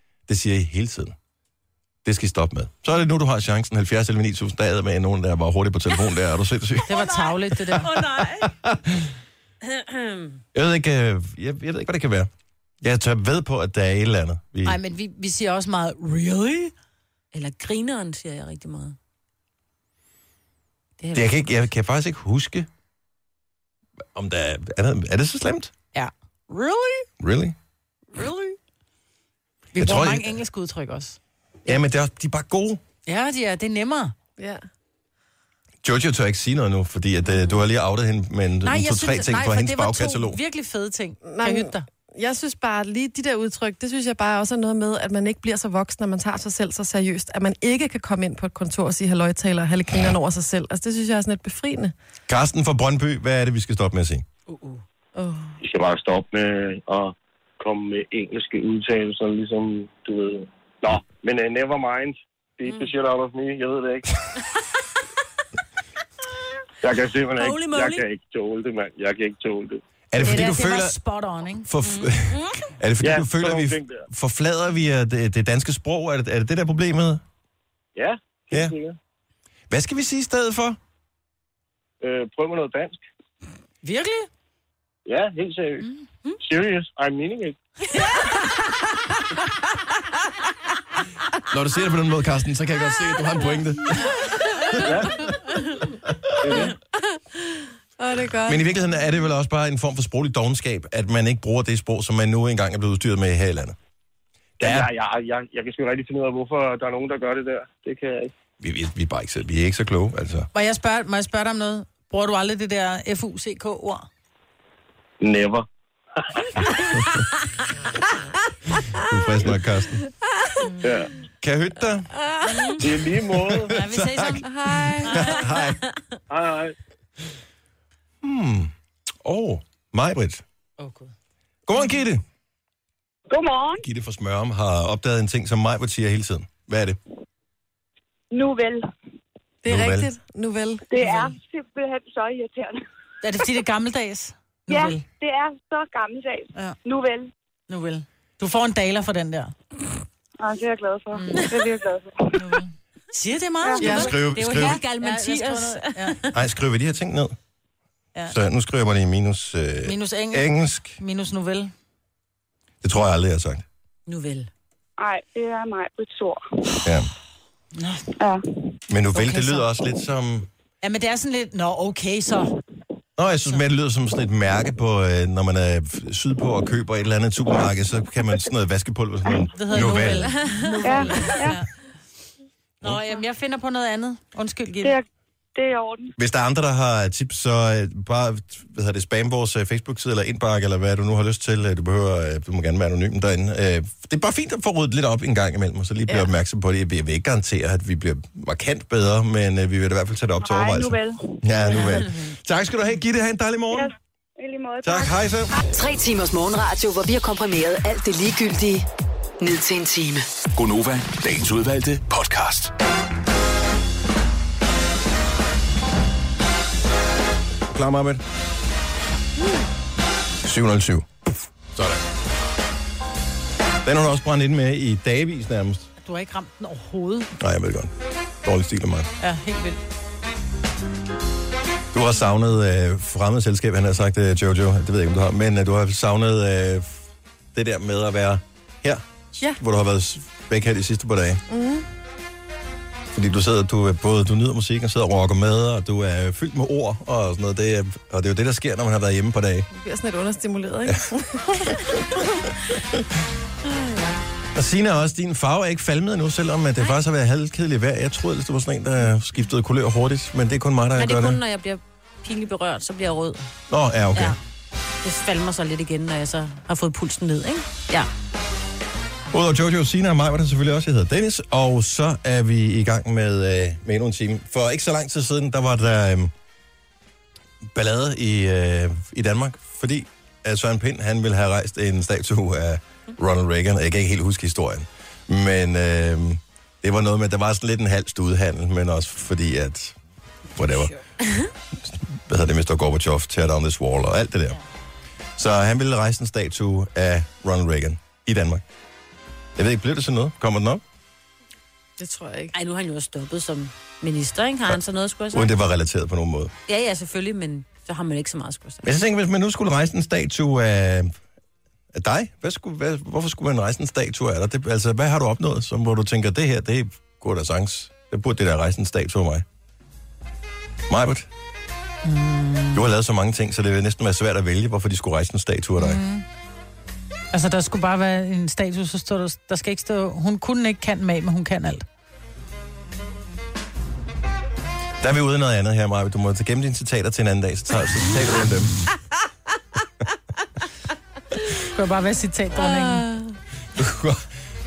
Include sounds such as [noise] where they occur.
Det siger I hele tiden. Det skal I stoppe med. Så er det nu, du har chancen. 70 eller 9000, der er med nogen, der var hurtigt på telefon der. Er du sindssyg? Det var tavligt, det der. Åh oh, nej. Jeg ved ikke, øh, jeg, jeg ved ikke, hvad det kan være. Jeg tør ved på, at der er et eller andet. Vi... Nej, men vi, vi siger også meget, really? Eller grineren, siger jeg rigtig meget. Det er, Jeg kan, ikke, jeg kan faktisk ikke huske, om der er... Er, der, er det så slemt? [clears throat] Ja. Really? Really? Really? Vi Jeg jeg tror, bruger jeg- mange engelske udtryk også. Ja, men det er, også- de er bare gode. Ja, de er, det er nemmere. Ja. Jojo tør ikke sige noget nu, fordi at, øh, du har lige outet hende med en Nej, jeg to-tre synes, ting nej, fra for hendes det var bagkatalog. to virkelig fede ting. Nej, Nej, jeg hytte dig. Jeg synes bare, lige de der udtryk, det synes jeg bare også er noget med, at man ikke bliver så voksen, når man tager sig selv så seriøst. At man ikke kan komme ind på et kontor og sige halløjtaler og halve grineren over sig selv. Altså, det synes jeg er sådan lidt befriende. Karsten fra Brøndby, hvad er det, vi skal stoppe med at sige? I skal bare stoppe med at komme med engelske udtalelser, ligesom, du ved... Nå, men uh, never mind. Det er ikke shit out of me. Jeg ved det ikke. jeg kan simpelthen Holy ikke... moly. Jeg kan ikke tåle det, mand. Jeg kan ikke tåle det. Er det, fordi det, du der, det føler... var spot on, ikke? For, Mm. er det fordi, Ja, du føler, at sådan vi nogle ting der. forflader vi øh, det, det danske sprog? Er det, er det det, der er [laughs] problemet? Ja, helt Ja. sikkert. Hvad skal vi sige i stedet for? Øh, prøv med noget dansk. Virkelig? Ja, helt seriøst. Mm. Serious, I'm meaning it. Når du siger det på den måde, Karsten, så kan jeg godt se, at du har en pointe. Åh, det er godt. Men i virkeligheden er det vel også bare en form for sproglig dogenskab, at man ikke bruger det sprog, som man nu engang er blevet udstyret med her i landet. Der Ja. er, Jeg, jeg, jeg, jeg kan sgu rigtig finde ud af, hvorfor der er nogen, der gør det der. Det kan jeg ikke. vi, vi, vi, er bare ikke, så- vi er ikke så kloge, altså. [laughs] Må jeg spørge, må jeg spørge dig om noget? Bruger du aldrig det der FUCK-ord? Never. Du er frisk nok, Karsten. Ja. Kan jeg høre dig? Ah. Det er lige måde. Ja, vi ses om. Hej. Hej, hej. Hmm. Åh, oh, Majbrit. Åh, oh, Gud. Godmorgen, Gitte. Godmorgen. Gitte fra Smørum har opdaget en ting, som Majbrit siger hele tiden. Hvad er det? Nu vel. Det er Nu vel. rigtigt. Nu vel. Det er simpelthen så irriterende. Er det fordi, det er gammeldags? Nu Ja, vel. det er så gammeldags. Ja. Nu vel. Nu vel. Du får en daler for den der. Ej, det er jeg glad for. Det er jeg glad for. Siger det meget? Ja. Skriv, det er jo skriv, helt galt, Mathias. Ja. nej, skriv de her ting ned. Ja. Så nu skriver jeg bare lige minus, øh, Minus engelsk. engelsk. Minus novel. Det tror jeg aldrig, jeg har sagt. Nu vel. Nej, det er mig på et sår. Ja. Ja. Men nu vel, Okay, det så. lyder også lidt som... Ja, men det er sådan lidt, nå okay så. Nå, jeg synes, mere, det lyder som sådan et mærke på, øh, når man er f- sydpå og køber et eller andet supermarked, så kan man sådan noget vaskepulver, sådan noget. Det hedder Nu novel. vel. ja. ja. Nå, jamen, jeg finder på noget andet. Undskyld, Det, Gitte. er, det er i orden. Hvis der er andre, der har tips, så øh, bare hvad hedder det, spam vores øh, Facebook-side eller indbakke, eller hvad du nu har lyst til. Øh, Du behøver, øh, du må gerne være anonym derinde. Øh, Det er bare fint at få ryddet lidt op en gang imellem, og så lige blive ja. opmærksom på det. Jeg vil jeg vil ikke garantere, at vi bliver markant bedre, men øh, vi vil da i hvert fald tage det op til Nej, overvejelse. nu vel. Ja, nu vel. Tak skal du have, Gitte. Ha' en dejlig morgen. Yes. I lige måde. Tak, hej så. Tre timers morgenradio, hvor vi har komprimeret alt det ligegyldige ned til en [laughs] time. Gonova, dagens udvalgte podcast. Klar, Marbet. 707. Sådan. Den har du også brændt ind med i dagvis nærmest. Du har ikke ramt den overhovedet. Nej, jeg ved det godt. Dårlig stil af mig. Ja, helt vildt. Du har savnet øh, fremmed selskab, han har sagt, øh, Jojo. Det ved jeg ikke, om du har. Men øh, du har savnet øh, det der med at være her. Ja. Hvor du har været s- væk her de sidste par dage. Mm. Fordi du sidder, du er både du nyder musikken, og sidder og rocker med, og du er fyldt med ord og sådan noget. Det er, og det er jo det, der sker, når man har været hjemme på dage. Det bliver sådan lidt understimuleret, ikke? [laughs] Og Signe er også, din farve er ikke falmet endnu, selvom at det faktisk har været halvkedeligt vejr. Jeg troede, at det var sådan en, der skiftede kulør hurtigt, men det er kun mig, der Men det gør er kun, det. når jeg bliver pinligt berørt, så bliver jeg rød. Nå, ja, okay. Ja. Det falder mig så lidt igen, når jeg så har fået pulsen ned, ikke? Ja. Udover Jojo, Sina og mig, var der selvfølgelig også, jeg hedder Dennis, og så er vi i gang med, øh, med endnu en time. For ikke så lang tid siden, der var der øh, ballade i, øh, i Danmark, fordi at Søren Pind, han ville have rejst en statue af Ronald Reagan, og jeg kan ikke helt huske historien, men øh, det var noget med, at der var sådan lidt en halv studehandel, men også fordi, at whatever. Hvad hedder det, Mr. Gorbachev, tear down this wall, og alt det der. Så han ville rejse en statue af Ronald Reagan i Danmark. Jeg ved ikke, blev det sådan noget? Kommer den op? Det tror jeg ikke. Ej, nu har han jo også stoppet som minister, ikke? Har han så noget at skulle have Uden sagt? det var relateret på nogen måde. Ja, ja, selvfølgelig, men så har man ikke så meget at skulle have sagt. Men så tænker jeg, hvis man nu skulle rejse en statue af, af dig, hvad skulle, hvad, hvorfor skulle man rejse en statue af dig? Det, altså, hvad har du opnået, som, hvor du tænker, det her, det går da sangs. Det burde det der rejse en statue af mig. Majbert? Mm. Du har lavet så mange ting, så det vil næsten være svært at vælge, hvorfor de skulle rejse en statue af dig. Mm. Altså, der skulle bare være en status, så står der, der skal ikke stå, hun kunne ikke kan med, men hun kan alt. Der er vi ude i noget andet her, Majbert. Du må tage gemme dine citater til en anden dag, så tager så taler vi om dem. Det skulle bare være Ah. citatdronningen. [laughs]